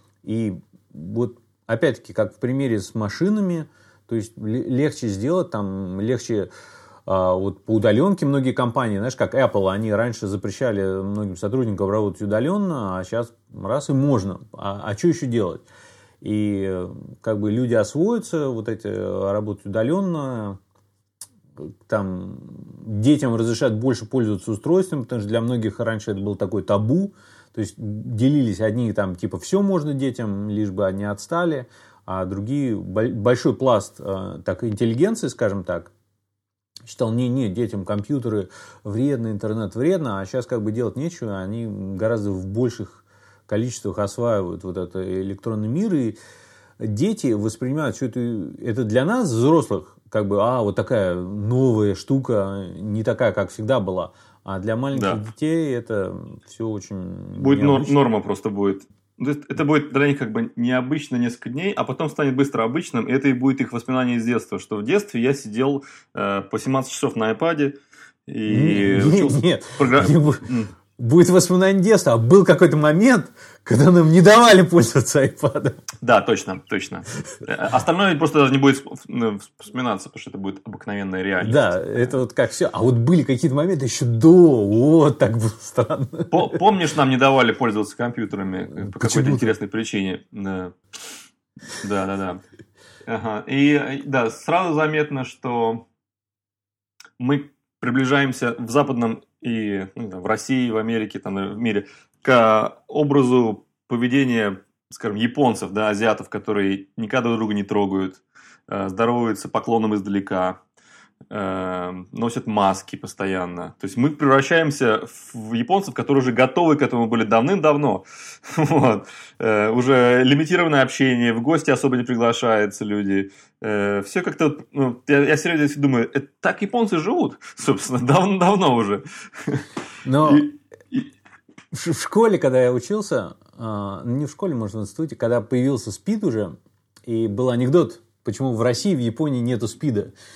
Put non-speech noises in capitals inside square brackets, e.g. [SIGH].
И вот опять-таки, как в примере с машинами, то есть легче сделать, там легче а, вот по удаленке многие компании, знаешь, как Apple, они раньше запрещали многим сотрудникам работать удаленно, а сейчас раз и можно. А, а что еще делать? И как бы люди освоятся, вот эти работать удаленно, там детям разрешают больше пользоваться устройством, потому что для многих раньше это был такой табу, то есть делились одни там типа все можно детям, лишь бы они отстали, а другие большой пласт э, так интеллигенции, скажем так, считал, не, не, детям компьютеры вредно, интернет вредно, а сейчас как бы делать нечего, они гораздо в больших количествах осваивают вот этот электронный мир, и дети воспринимают все это, это для нас, взрослых, как бы, а, вот такая новая штука, не такая, как всегда была. А для маленьких да. детей это все очень Будет необычно. норма просто будет. Это будет для них как бы необычно несколько дней, а потом станет быстро обычным, и это и будет их воспоминание из детства, что в детстве я сидел э, по 17 часов на iPad и нет, учился... Нет, программ [LAUGHS] будет воспоминание детства, а был какой-то момент, когда нам не давали пользоваться iPad. Да, точно, точно. Остальное просто даже не будет ну, вспоминаться, потому что это будет обыкновенная реальность. Да, это вот как все. А вот были какие-то моменты еще до, вот так было странно. Помнишь, нам не давали пользоваться компьютерами по какой-то интересной причине? Да, да, да. да. Ага. И да, сразу заметно, что мы приближаемся в западном и ну, в России, в Америке, там, в мире, к образу поведения, скажем, японцев, да, азиатов, которые никогда друг друга не трогают, э, здороваются поклоном издалека, э, носят маски постоянно. То есть мы превращаемся в японцев, которые уже готовы к этому были давным-давно. [LAUGHS] Вот. Э, уже лимитированное общение, в гости особо не приглашаются люди. Э, все как-то... Ну, я, я серьезно думаю, это так японцы живут, [LAUGHS] собственно, давно-давно уже. Но и, и... В, школе, когда я учился, э, не в школе, может, в институте, когда появился СПИД уже, и был анекдот, почему в России, в Японии нету СПИДа.